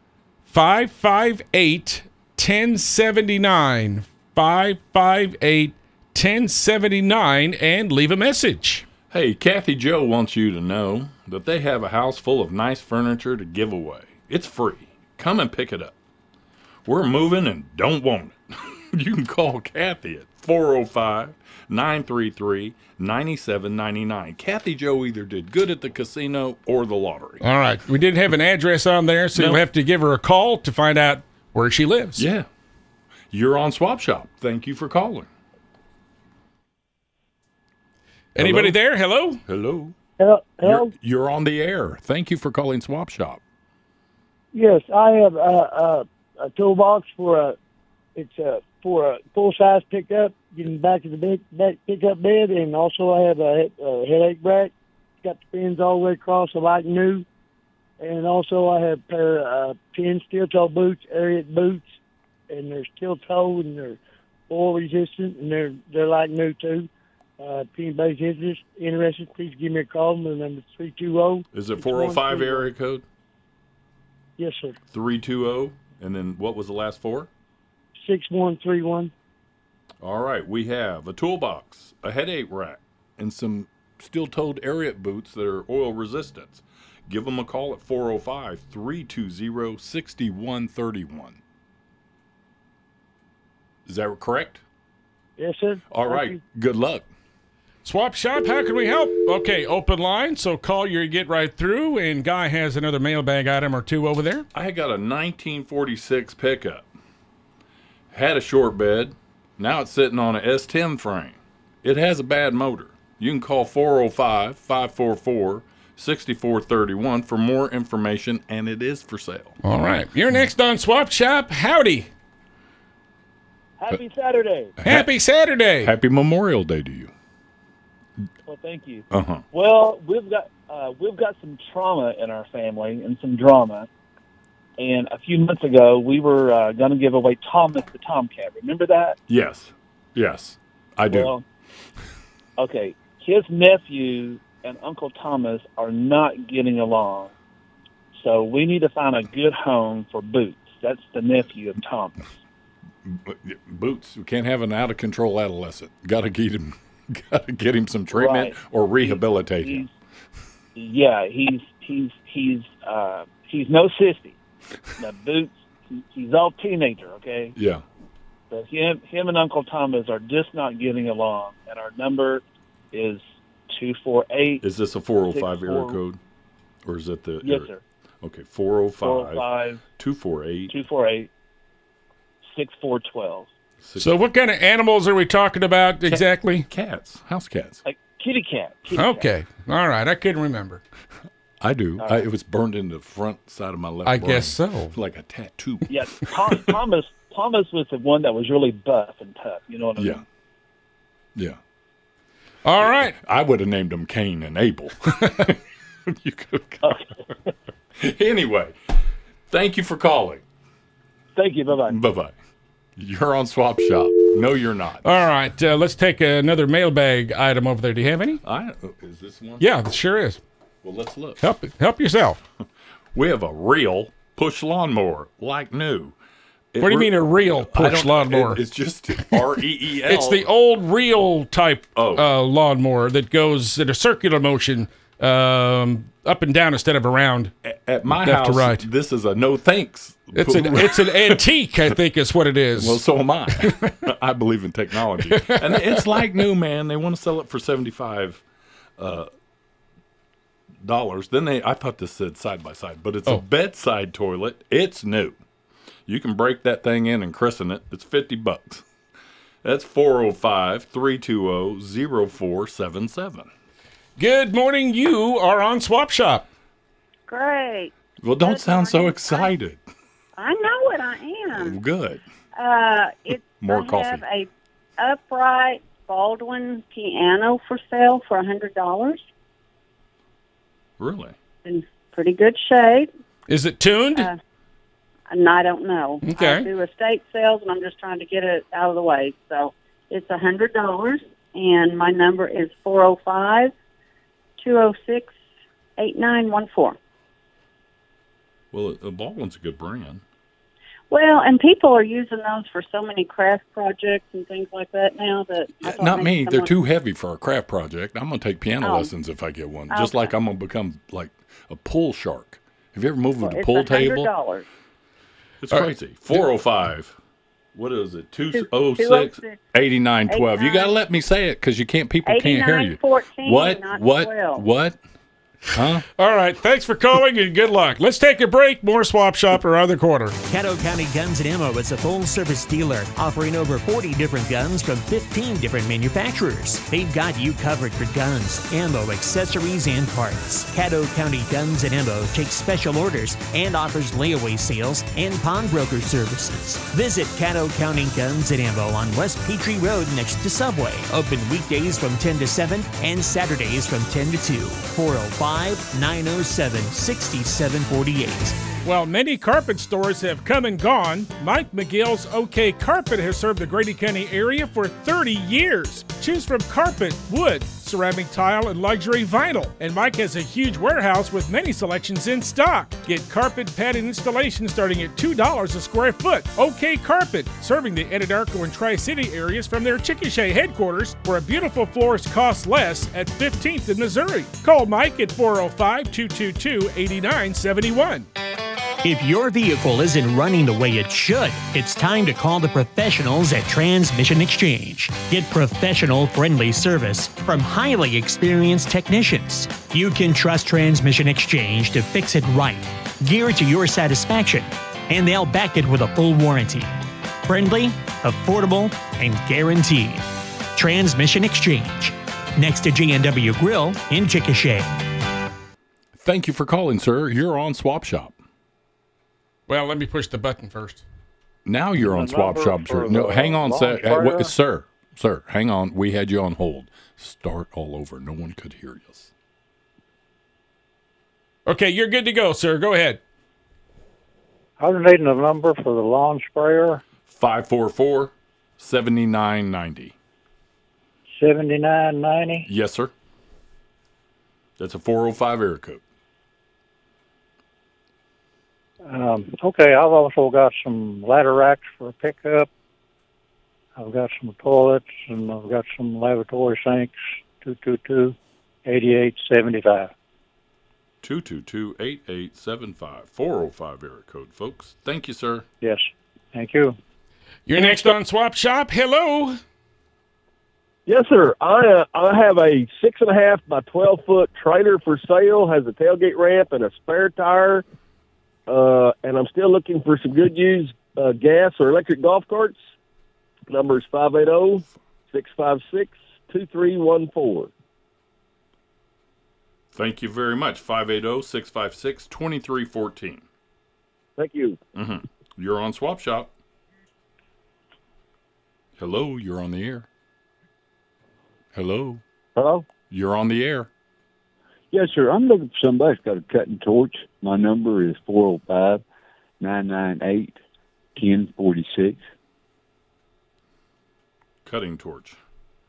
558 1079. 558 1079 and leave a message. Hey, Kathy Joe wants you to know that they have a house full of nice furniture to give away. It's free. Come and pick it up. We're moving and don't want it. you can call Kathy at 405 933 9799. Kathy Joe either did good at the casino or the lottery. All right. We didn't have an address on there, so you'll have to give her a call to find out where she lives. Yeah. You're on Swap Shop. Thank you for calling. Anybody there? Hello? Hello. Hello. You're, you're on the air. Thank you for calling Swap Shop. Yes, I have a, a, a toolbox for a. It's a for a full size pickup, getting back to the big back pickup bed, and also I have a, a headache rack. It's got the pins all the way across, so like new. And also I have a pair of uh, pin steel toe boots, Ariat boots, and they're steel toe and they're oil resistant, and they're they're like new too. Uh, if anybody's interested, interested, please give me a call. My number three two oh zero. Is it 405 area code? Yes, sir. 320. And then what was the last four? Six one three one. All right, we have a toolbox, a headache rack, and some steel toed Ariat boots that are oil resistance. Give them a call at 405 320 6131. Is that correct? Yes, sir. All Thank right, you. good luck. Swap Shop, how can we help? Okay, open line, so call your get right through, and Guy has another mailbag item or two over there. I got a 1946 pickup. Had a short bed. Now it's sitting on a S10 frame. It has a bad motor. You can call 405 544 6431 for more information, and it is for sale. All right. You're next on Swap Shop. Howdy. Happy Saturday. Happy Saturday. Happy Memorial Day to you. Well, thank you. Uh huh. Well, we've got uh, we've got some trauma in our family and some drama. And a few months ago, we were uh, going to give away Thomas the Tomcat. Remember that? Yes. Yes. I do. Well, okay, his nephew and Uncle Thomas are not getting along, so we need to find a good home for Boots. That's the nephew of Thomas. Bo- Boots, we can't have an out of control adolescent. Got to get him. Got to get him some treatment Right. or rehabilitate him. Yeah, he's he's he's uh, he's no sissy. Now Boots, he- he's all teenager. Okay, Yeah. but him him and Uncle Thomas are just not getting along, and our number is two four eight. Is this a 405 area code? Or is it the. Yes, area- sir. Okay, 405 405 248. 248 6412. So, what kind of animals are we talking about exactly? Cats, house cats. Like kitty cat. Kitty cat. Okay. All right. I couldn't remember. I do. All I, right. it was burned in the front side of my left I brain. guess so. Like a tattoo. Yes, Tom, Thomas Thomas was the one that was really buff and tough. You know what I mean? Yeah. Yeah. All right. I would have named them Cain and Abel. you could Anyway, thank you for calling. Thank you. Bye bye. Bye bye. You're on Swap Shop. No, you're not. All right. Uh, let's take another mailbag item over there. Do you have any? I, is this one? Yeah, it sure is. Well, let's look. Help help yourself. We have a real push lawnmower, like new. What do you mean a real I push don't- lawnmower? it- it's just R E E L. Oh. It's the old reel type uh, lawnmower that goes in a circular motion um, up and down instead of around. At my left house, to right. this is a no thanks. It's an it's an antique, I think, is what it is. Well, so am I. I believe in technology, and it's like new, man. They want to sell it for seventy five uh, dollars. Then they, I thought this said side by side, but it's Oh. a bedside toilet. It's new. You can break that thing in and christen it. It's fifty bucks. That's 405 320 0477. Good morning. You are on Swap Shop. Great. Well, don't sound so excited. I know what I am. Good. Uh, it's More I coffee. have a upright Baldwin piano for sale for a hundred dollars. Really? In pretty good shape. Is it tuned? Uh, and I don't know. Okay. I do estate sales, and I'm just trying to get it out of the way. So it's a hundred dollars, and my number is four zero five two zero six eight nine one four. Well, a Baldwin's a good brand. Well, and people are using those for so many craft projects and things like that now that I thought Not maybe me. They're someone- too heavy for a craft project. I'm going to take piano Oh. lessons if I get one. Just Okay. like I'm going to become like a pool shark. Have you ever moved Well, with a it's pool a hundred table? dollars. It's All right. crazy. 405. What is it? Two- 206 8912. You got to 89. let me say it because you can't, people can't hear you. 8914, What? not What? 12. What? Huh? All right. Thanks for calling and good luck. Let's take a break. More Swap Shop around the corner. Caddo County Guns and Ammo is a full service dealer offering over 40 different guns from 15 different manufacturers. They've got you covered for guns, ammo, accessories, and parts. Caddo County Guns and Ammo takes special orders and offers layaway sales and pawnbroker services. Visit Caddo County Guns and Ammo on West Petrie Road next to Subway. Open weekdays from 10 to 7 and Saturdays from 10 to oh 2. 405 907 6748. While many carpet stores have come and gone, Mike McGill's OK Carpet has served the Grady County area for 30 years. Choose from carpet, wood, ceramic tile, and luxury vinyl. And Mike has a huge warehouse with many selections in stock. Get carpet pad and installation starting at $2 a square foot. OK Carpet, serving the Anadarko and Tri City areas from their Chickasha headquarters, where a beautiful floors cost less at 15th in Missouri. Call Mike at 405 222 8971. If your vehicle isn't running the way it should, it's time to call the professionals at Transmission Exchange. Get professional friendly service from highly experienced technicians. You can trust Transmission Exchange to fix it right, geared to your satisfaction, and they'll back it with a full warranty. Friendly, affordable, and guaranteed. Transmission Exchange, next to J&W Grill in Chickasha. Thank you for calling, sir. You're on Swap Shop. Well, let me push the button first. Now you're on The Swap number Shop. for Sir. No, the hang on, sir. lawn Uh, wha- fire. sir. Sir, hang on. We had you on hold. Start all over. No one could hear you. Okay, you're good to go, sir. Go ahead. I was needing a number for the lawn sprayer, 544 7990. seventy nine ninety. Yes, sir. That's a 405 error code. Um, okay, I've also got some ladder racks for pickup. I've got some toilets and I've got some lavatory sinks. Two two two, eighty eight seventy five. 222 8875. 405 error oh code, folks. Thank you, sir. Yes, thank you. You're next on Swap Shop. Hello. Yes, sir. I uh, I have a six and a half by twelve foot trailer for sale. Has a tailgate ramp and a spare tire, uh, and I'm still looking for some good used uh, gas or electric golf carts. Number is five eight zero six five six two three one four. Thank you very much. oh, 580 656 2314. Thank you. Mm-hmm. You're on Swap Shop. Hello, you're on the air. Hello. Hello? You're on the air. Yes, sir. I'm looking for somebody that's got a cutting torch. My number is 405 998 1046. Cutting torch.